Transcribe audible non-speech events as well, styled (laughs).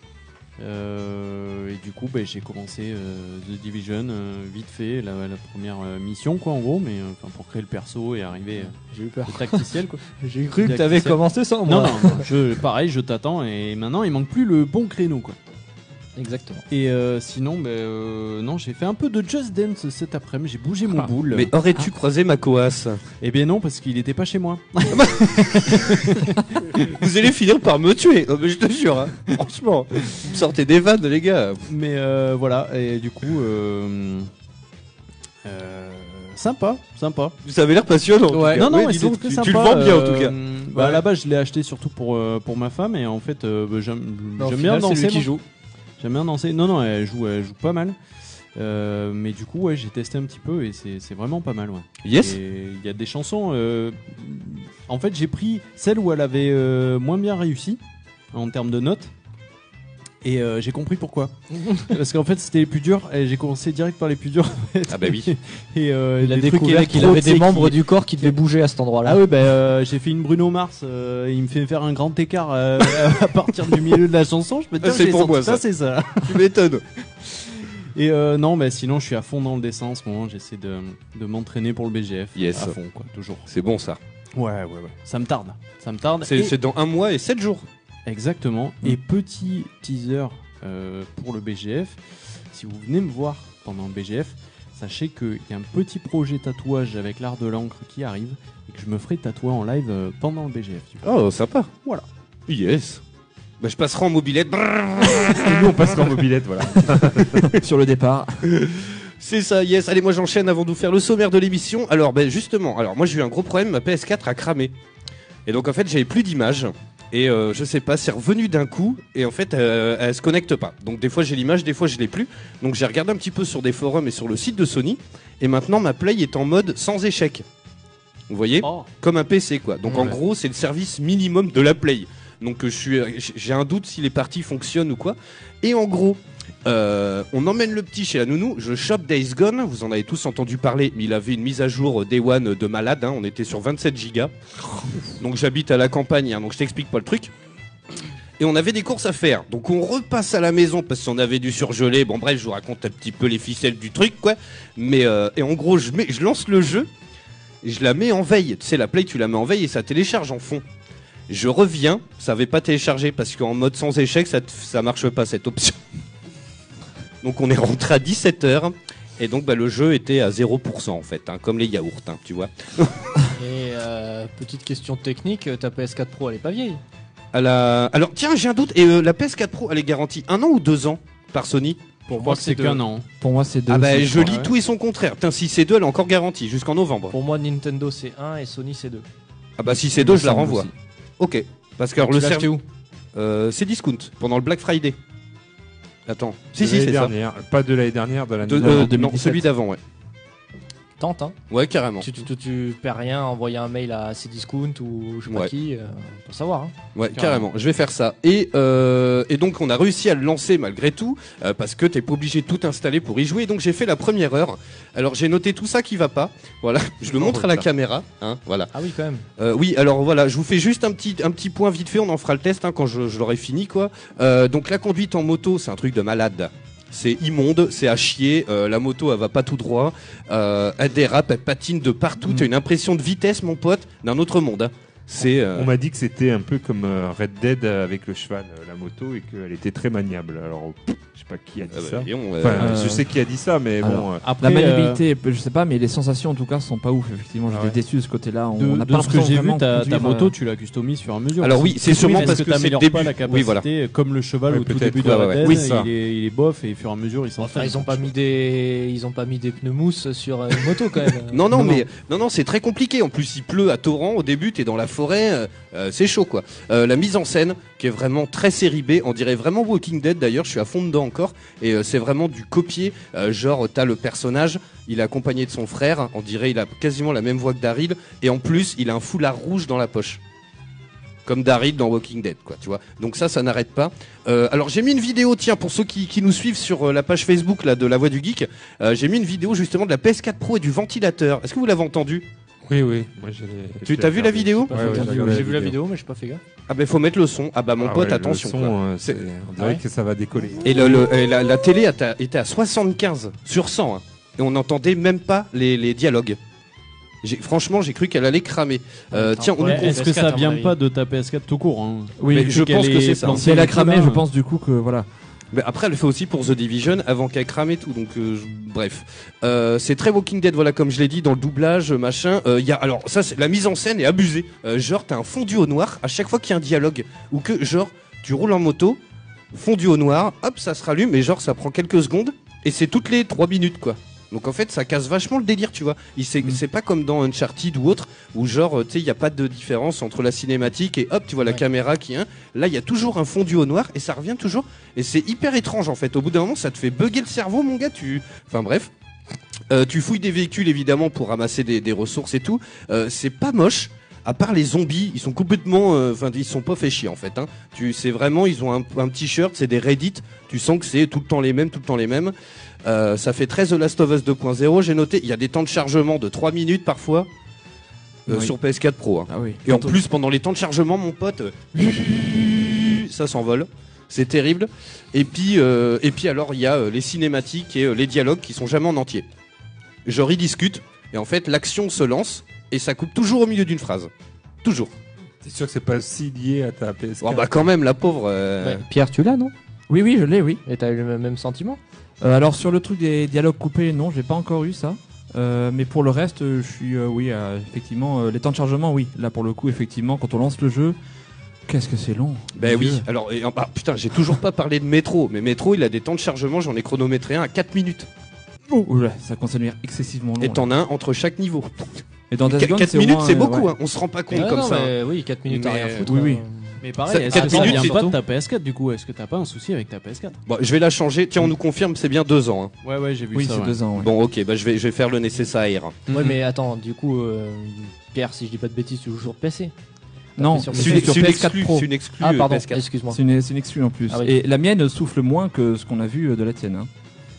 Euh, et du coup, bah, j'ai commencé euh, The Division euh, vite fait, la, la première euh, mission quoi en gros, mais euh, enfin, pour créer le perso et arriver euh, J'ai eu peur. au tacticiel quoi. J'ai cru que Jack t'avais Russell. commencé (laughs) sans non, moi. non, non, je, pareil, je t'attends et maintenant il manque plus le bon créneau quoi. Exactement. Et euh, sinon, bah, euh, non, j'ai fait un peu de Just Dance cet après-midi, j'ai bougé mon boule. Mais aurais-tu croisé ma coasse Eh bien non, parce qu'il n'était pas chez moi. Vous allez finir par me tuer, non, mais je te jure, (laughs) hein. franchement. Vous sortez des vannes, les gars. Mais euh, voilà, et du coup, euh, euh, sympa, sympa. Vous avez l'air passionnant. en tout cas. Non, non, Oui, mais dis c'est donc, très tu, sympa. tu le vends bien, en tout euh, cas. bah, À la base, je l'ai acheté surtout pour, euh, pour ma femme, et en fait, euh, bah, j'aime Bah, au j'aime bien final, c'est danser. lui qui moi. joue. J'aime bien danser. Non, non, elle joue, elle joue pas mal. Euh, mais du coup, ouais, j'ai testé un petit peu et c'est c'est vraiment pas mal. Ouais. Yes. Et Il y a des chansons. euh, en fait, j'ai pris celle où elle avait euh, moins bien réussi en termes de notes. Et euh, j'ai (laughs) compris pourquoi. Parce qu'en fait, c'était les plus durs. Et j'ai commencé direct par les plus durs. en fait. Ah bah oui. (laughs) Et euh, Il a des trucs découvert qu'il électro, avait tu sais, des qui- membres du corps qui devaient bouger à cet endroit-là. Ah oui, bah, euh, j'ai fait une Bruno Mars. euh, il me fait faire un grand écart euh, (laughs) à partir du milieu de la chanson. Je me dis, Ah, c'est j'ai pour senti moi, ça. c'est ça. tu m'étonnes. Et euh, non, bah, sinon, je suis à fond dans le dessin en ce moment. J'essaie de, de m'entraîner pour le BGF. Yes. (laughs) À fond, quoi, toujours. C'est bon, ça. Ouais, ouais, ouais. Ça me tarde. Ça me tarde. C'est Et- c'est dans un mois et sept jours. Exactement. Et petit teaser euh, pour le BGF. Si vous venez me voir pendant le BGF, sachez qu'il y a un petit projet tatouage avec l'art de l'encre qui arrive et que je me ferai tatouer en live euh, pendant le BGF. du coup. Oh, sympa. Voilà. Yes. Bah, je passerai en mobilette. Brrr. Et nous, on passe en mobilette, voilà. sur le départ. C'est ça, yes. Allez, moi j'enchaîne avant de vous faire le sommaire de l'émission. Alors, ben justement, alors moi j'ai eu un gros problème, ma PS4 a cramé. Et donc en fait, j'avais plus d'image. Et euh, je sais pas, c'est revenu d'un coup. Et en fait, euh, elle se connecte pas. Donc des fois j'ai l'image, des fois je l'ai plus. Donc j'ai regardé un petit peu sur des forums et sur le site de Sony. Et maintenant, ma Play est en mode sans échec. Vous voyez Comme un PC quoi. Donc en gros, c'est le service minimum de la Play. Donc euh, je suis, euh, j'ai un doute si les parties fonctionnent ou quoi. Et en gros, Euh, on emmène le petit chez la nounou, je chope Days Gone, vous en avez tous entendu parler, mais il avait une mise à jour euh, Day One de malade, hein, on était sur 27 gigas. Donc j'habite à la campagne, hein, donc je t'explique pas le truc. Et on avait des courses à faire, donc on repasse à la maison parce qu'on avait dû surgeler, bon bref, je vous raconte un petit peu les ficelles du truc, quoi. Mais euh, et en gros, je, mets, je lance le jeu, et je la mets en veille, tu sais, la play, tu la mets en veille et ça télécharge en fond. Je reviens, ça avait pas téléchargé parce qu'en mode sans échec, ça, te- ça marche pas cette option. Donc on est rentré à 17h. Et donc bah, le jeu était à 0% en fait, hein, comme les yaourts, hein, tu vois. Et euh, petite question technique, euh, ta PS4 Pro elle est pas vieille. À la- Alors tiens, j'ai un doute, et euh, la PS4 Pro, elle est garantie un an ou deux ans par Sony Pour moi, c'est c'est qu'un de- an. Pour moi, c'est deux. Ah bah aussi, je crois, lis ouais. tout et son contraire. Putain, si c'est deux, elle est encore garantie jusqu'en novembre. Pour moi Nintendo c'est 1 et Sony c'est 2. Ah bah si c'est deux, je la renvoie. Ok. Parce que alors, Tu le l'as acheté service... où Euh, c'est discount, pendant le Black Friday. Attends. Si, De si, l'année c'est ça. dernière. Pas de l'année dernière, de l'année De- d'avant. euh, non, celui d'avant, ouais. Tente hein. Ouais, carrément. Tu, tu, tu, tu perds rien, envoyer un mail à Cdiscount ou je sais pas Ouais. qui euh, pour savoir. hein. Ouais, carrément. Je vais faire ça. Et, euh, et donc, on a réussi à le lancer malgré tout, euh, parce que t'es pas obligé de tout installer pour y jouer. Donc, j'ai fait la première heure. Alors, j'ai noté tout ça qui va pas. Voilà, (laughs) je le montre à la caméra. Hein, voilà. Ah oui quand même. Euh, oui, alors voilà, je vous fais juste un petit, un petit point vite fait. On en fera le test hein, quand je, je l'aurai fini, quoi. Euh, donc, la conduite en moto, c'est un truc de malade. C'est immonde, c'est à chier. euh, la moto, elle va pas tout droit. Euh, elle dérape, elle patine de partout. Mm. T'as une impression de vitesse, mon pote, d'un autre monde. hein. C'est euh, On m'a dit que c'était un peu comme euh, Red Dead avec le cheval, euh, la moto, et qu'elle était très maniable. Alors, pff, je sais pas qui a dit Ah bah, ça. voyons, euh, Enfin, Euh, je sais qui a dit ça, mais bon. euh, Après, La euh, maniabilité, je sais pas, mais les sensations en tout cas sont pas ouf. Effectivement, j'étais Ah ouais. déçu de ce côté-là. On de, n'a de pas ce que l'impression j'ai vu, vraiment ta, de ta conduire, moto, euh, tu la customises sur et à mesure. Alors oui, c'est sûrement Oui, parce que c'est le t'améliores début. pas la capacité, Oui, voilà. euh, comme le cheval Ouais, au tout peut-être, début de ouais, la ouais, Red oui, Dead, ça. il, est, il est bof et au fur et à mesure il Enfin, s'enferme. ils ont pas mis des ils ont pas mis des pneus mousse sur euh, une moto quand (laughs) même. Non, non, mais non, non, c'est très compliqué. En plus, il pleut à torrent au début, t'es dans la forêt, euh, euh, c'est chaud quoi. Euh, la mise en scène qui est vraiment très série B, on dirait vraiment Walking Dead d'ailleurs, je suis à fond dedans encore, et euh, c'est vraiment du copier. Euh, genre, t'as le personnage, il est accompagné de son frère, on dirait il a quasiment la même voix que Daryl, et en plus, il a un foulard rouge dans la poche. Comme Daryl dans Walking Dead, quoi, tu vois. Donc ça, ça n'arrête pas. Euh, alors j'ai mis une vidéo, tiens, pour ceux qui, qui nous suivent sur euh, la page Facebook là de La Voix du Geek, euh, j'ai mis une vidéo justement de la PS4 Pro et du ventilateur. Est-ce que vous l'avez entendu Oui, oui. Moi, j'ai- Tu j'ai t'as vu la regardé. vidéo Ouais, ouais, J'ai regardé J'ai vu la vidéo mais j'ai pas fait gaffe. Ah ben faut mettre le son. Ah bah mon Ah pote, ouais, le attention. son, quoi. euh, c'est- On dirait Ouais. que ça va décoller. Et, le- le- et la, la télé a- ta- était à 75 sur 100. hein. Et on n'entendait même pas les, les dialogues. J'ai- franchement, j'ai cru qu'elle allait cramer. Euh, Attends, tiens, on ouais, nous Ouais, confie- Est-ce que PS4, ça à mon vient avis. pas de ta PS4 tout court hein Oui, Mais je qu'elle pense que est c'est ça. plantée Si elle a quelque part, cramé, Bah, je hein. pense du coup que voilà. Mais après, elle le fait aussi pour The Division avant qu'elle crame et tout. Donc, euh, je- bref, Euh, c'est très Walking Dead. Voilà, comme je l'ai dit dans le doublage, machin. Euh, Il y a alors ça, c'est la mise en scène est abusée. Euh, genre, t'as un fondu au noir à chaque fois qu'il y a un dialogue ou que genre tu roules en moto, fondu au noir, hop, ça se rallume. Et genre, ça prend quelques secondes et c'est toutes les trois minutes quoi. Donc en fait, ça casse vachement le délire, tu vois. Il c'est c'est pas comme dans Uncharted ou autre où genre euh, tu sais, il y a pas de différence entre la cinématique et hop, tu vois la Ouais. caméra qui hein. Là, il y a toujours un fondu au noir et ça revient toujours et c'est hyper étrange en fait. Au bout d'un moment, ça te fait bugger le cerveau, mon gars. Tu, enfin bref. Euh, tu fouilles des véhicules évidemment pour ramasser des, des ressources et tout. Euh, c'est pas moche. À part les zombies, ils sont complètement, euh, enfin ils sont pas fait chier en fait. Hein. Tu, c'est vraiment, ils ont un, un petit shirt, c'est des Reddit. Tu sens que c'est tout le temps les mêmes, tout le temps les mêmes. Euh, ça fait 13 The Last of Us 2.0. J'ai noté, il y a des temps de chargement de 3 minutes parfois euh, Oui. sur PS4 Pro. hein. Ah oui. Et en plus, pendant les temps de chargement, mon pote, euh, (laughs) ça s'envole. C'est terrible. Et puis, euh, et puis alors, il y a euh, les cinématiques et euh, les dialogues qui sont jamais en entier. Genre, ils discutent, et en fait, l'action se lance, et ça coupe toujours au milieu d'une phrase. Toujours. T'es sûr que c'est pas si lié à ta PS4 Oh, bah, quand même, la pauvre. euh, Ouais. Pierre tu l'as non Oui, oui, je l'ai, oui. Et t'as eu le même sentiment Euh, alors sur le truc des dialogues coupés, non, j'ai pas encore eu ça. Euh, mais pour le reste, euh, je suis euh, oui, euh, effectivement, euh, les temps de chargement, oui. Là pour le coup, effectivement, quand on lance le jeu, qu'est-ce que c'est long. Ben Dieu. oui, alors, et, ah, putain, j'ai toujours pas parlé de métro, mais métro, il a des temps de chargement, j'en ai chronométré un à 4 minutes. Oula, ça commence à devenir excessivement long. Et là. t'en as un entre chaque niveau. Et dans Days 4, Gone, au minutes, moins, c'est euh, beaucoup, ouais. hein, on se rend pas compte Ah, comme non, ça. hein. mais Oui 4 minutes à Mais, rien foutre. oui, oui. hein. Mais Ça- pareil, est-ce quatre que ça minutes, vient c'est pas tout. de ta PS4 du coup Est-ce que t'as pas un souci avec ta PS4 Bon, je vais la changer. Tiens, on nous confirme, c'est bien 2 ans. hein. Ouais, ouais, j'ai vu Oui, ça. c'est ouais. deux ans. ouais. Bon, ok, bah, je, vais, je vais faire le nécessaire. Ouais, mais attends, du coup, euh, Pierre, si je dis pas de bêtises, tu joues sur PC. t'as Non, fait sur c'est PS4. sur une PS4 exclue, Pro. c'est une exclue, Ah euh, pardon, PS4. excuse-moi. C'est une, c'est une exclue en plus. Ah oui. Et la mienne souffle moins que ce qu'on a vu euh, de la tienne. hein.